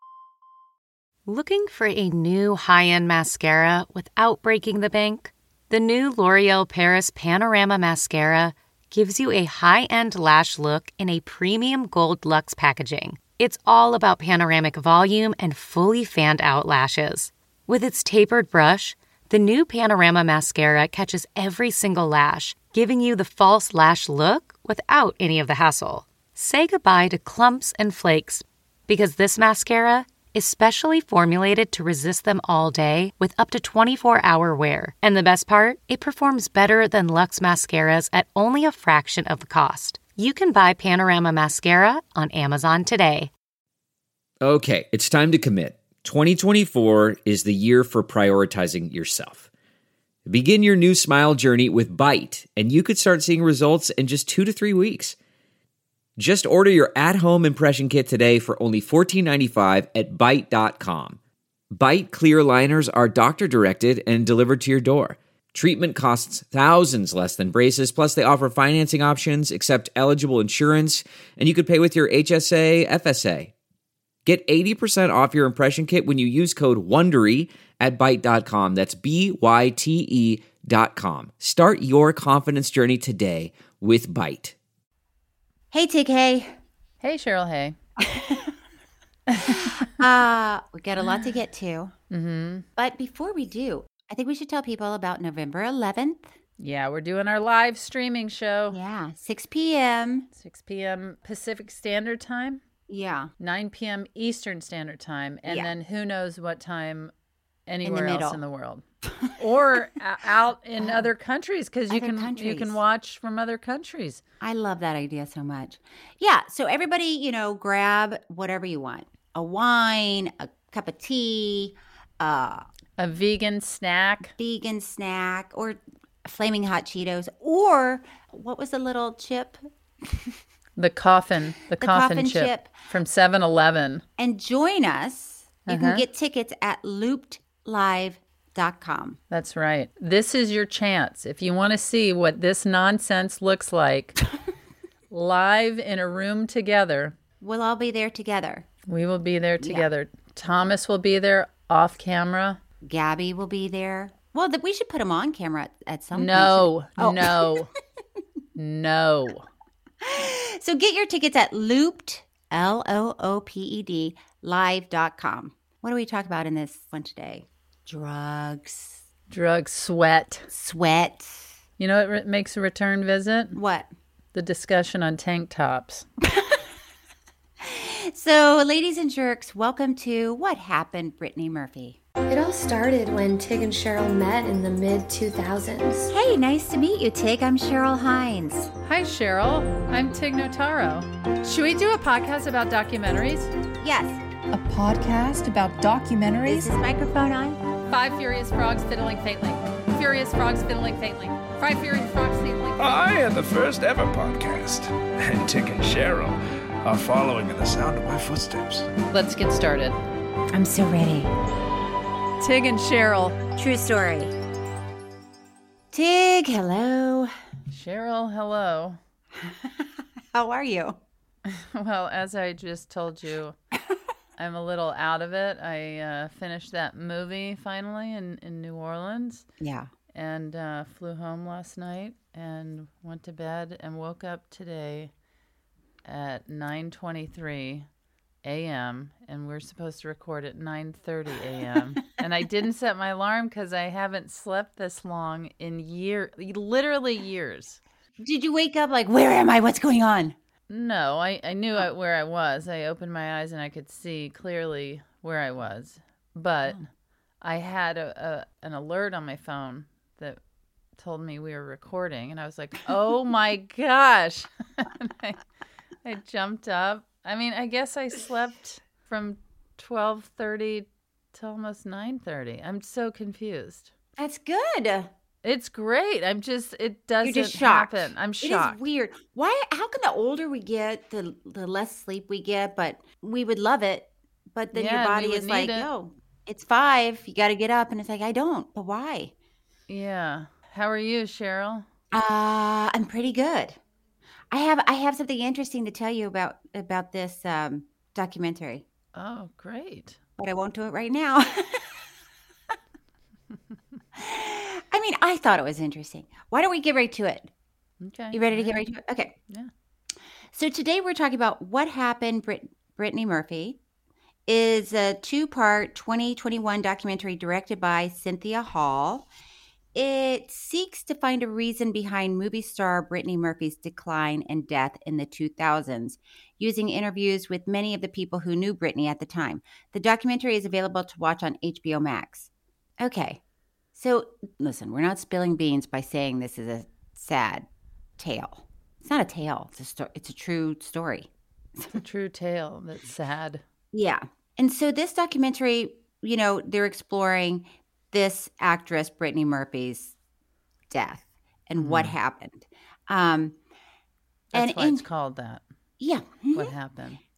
Looking for a new high end mascara without breaking the bank? The new L'Oreal Paris Panorama Mascara gives you a high end lash look in a premium gold luxe packaging. It's all about panoramic volume and fully fanned out lashes. With its tapered brush, the new Panorama Mascara catches every single lash, giving you the false lash look without any of the hassle. Say goodbye to clumps and flakes because this mascara is specially formulated to resist them all day with up to 24 hour wear. And the best part, it performs better than Luxe mascaras at only a fraction of the cost. You can buy Panorama Mascara on Amazon today. Okay, it's time to commit. 2024 is the year for prioritizing yourself. Begin your new smile journey with Bite, and you could start seeing results in just two to three weeks. Just order your at home impression kit today for only $14.95 at Byte.com. Bite clear liners are doctor directed and delivered to your door. Treatment costs thousands less than braces, plus, they offer financing options, accept eligible insurance, and you could pay with your HSA, FSA. Get 80% off your impression kit when you use code WONDERY at Byte.com. That's B Y T E dot com. Start your confidence journey today with Byte. Hey, TK. Hey, Cheryl. Hey. Uh, we got a lot to get to. But before we do, I think we should tell people about November 11th. Yeah, we're doing our live streaming show. Yeah, 6 p.m. 6 p.m. Pacific Standard Time, Yeah. 9 p.m. Eastern Standard Time, and Yeah. then who knows what time anywhere middle. Uh, else in the world. or o- out in other countries because you Other can you countries. can watch from other countries. I love that idea so much. Yeah. So everybody, you know, grab whatever you want a wine, a cup of tea, a A vegan snack, vegan snack, or flaming hot Cheetos, or what was the little chip? the coffin, the, coffin, coffin chip, chip. from 7-Eleven. And join us. You can Uh-huh. get tickets at loopedlive.com. That's right. This is your chance. If you want to see what this nonsense looks like live in a room together, We'll all be there together. We will be there together. Thomas will be there off camera. Gabby will be there. Well, th- we should put him on camera at, at some point, No, shouldn't- Oh. no, no. Oh, So get your tickets at looped, L O O P E D, live.com. What do we talk about in this one today? Drugs, Drug sweat. sweat, You know, it re- makes a return visit. what? The discussion on tank tops. So, ladies and jerks, welcome to What Happened, Brittany Murphy. It all started when Tig and Cheryl met in the mid 2000s. Hey, nice to meet you, Tig. I'm Cheryl Hines. Hi, Cheryl. I'm Tig Notaro. Should we do a podcast about documentaries? Yes, A podcast about is documentaries? this microphone on? Five Furious Frogs Fiddling Faintly. Furious Frogs Fiddling Faintly. Five Furious Frogs Fiddling I am the first ever podcast, and Tick and Cheryl are following in the sound of my footsteps. Let's get started. I'm so ready. Tig and Cheryl. True story. Tig, hello. Cheryl, hello. How are you? Well, as I just told you, I'm a little out of it. I uh, finished that movie finally in, in New Orleans Yeah. and uh, flew home last night and went to bed and woke up today at 9:23 a.m. and we're supposed to record at 9:30 a.m. and I didn't set my alarm cuz I haven't slept this long in year literally years. Did you wake up like, where am I? What's going on? No, I, I Oh. knew I, where I was. I opened my eyes and I could see clearly where I was. But Oh. I had a, a an alert on my phone that told me we were recording, and I was like, "Oh my gosh!" And I, I jumped up. I mean, I guess I slept from twelve thirty to almost nine thirty. I'm so confused. That's good. It's great. I'm just it doesn't You're just shocked. happen. I'm It shocked. is weird. Why? How come the older we get, the the less sleep we get? But we would love it. But then Yeah, your and we body would is like, need it. yo, it's five. You got to get up, and it's like, I don't. But why? Yeah. How are you, Cheryl? Uh, I'm pretty good. I have I have something interesting to tell you about about this um, documentary, Oh, great. but I won't do it right now. I mean, I thought it was interesting. Why don't we get right to it? Okay. You ready to get right to it? Okay. Yeah. So today we're talking about what happened. Brit- Brittany Murphy is a two-part 2021 documentary directed by Cynthia Hall. It seeks to find a reason behind movie star Brittany Murphy's decline and death in the 2000s, using interviews with many of the people who knew Brittany at the time. The documentary is available to watch on HBO Max. Okay, so listen, we're not spilling beans by saying this is a sad tale. It's not a tale. It's a sto- It's a true story. It's a true tale that's sad. Yeah. And so this documentary, you know, they're exploring this actress, Brittany Murphy's death and what happened. Um, Mm-hmm. That's And why it's in- Mhm. called that. yeah. Mm-hmm. What happened?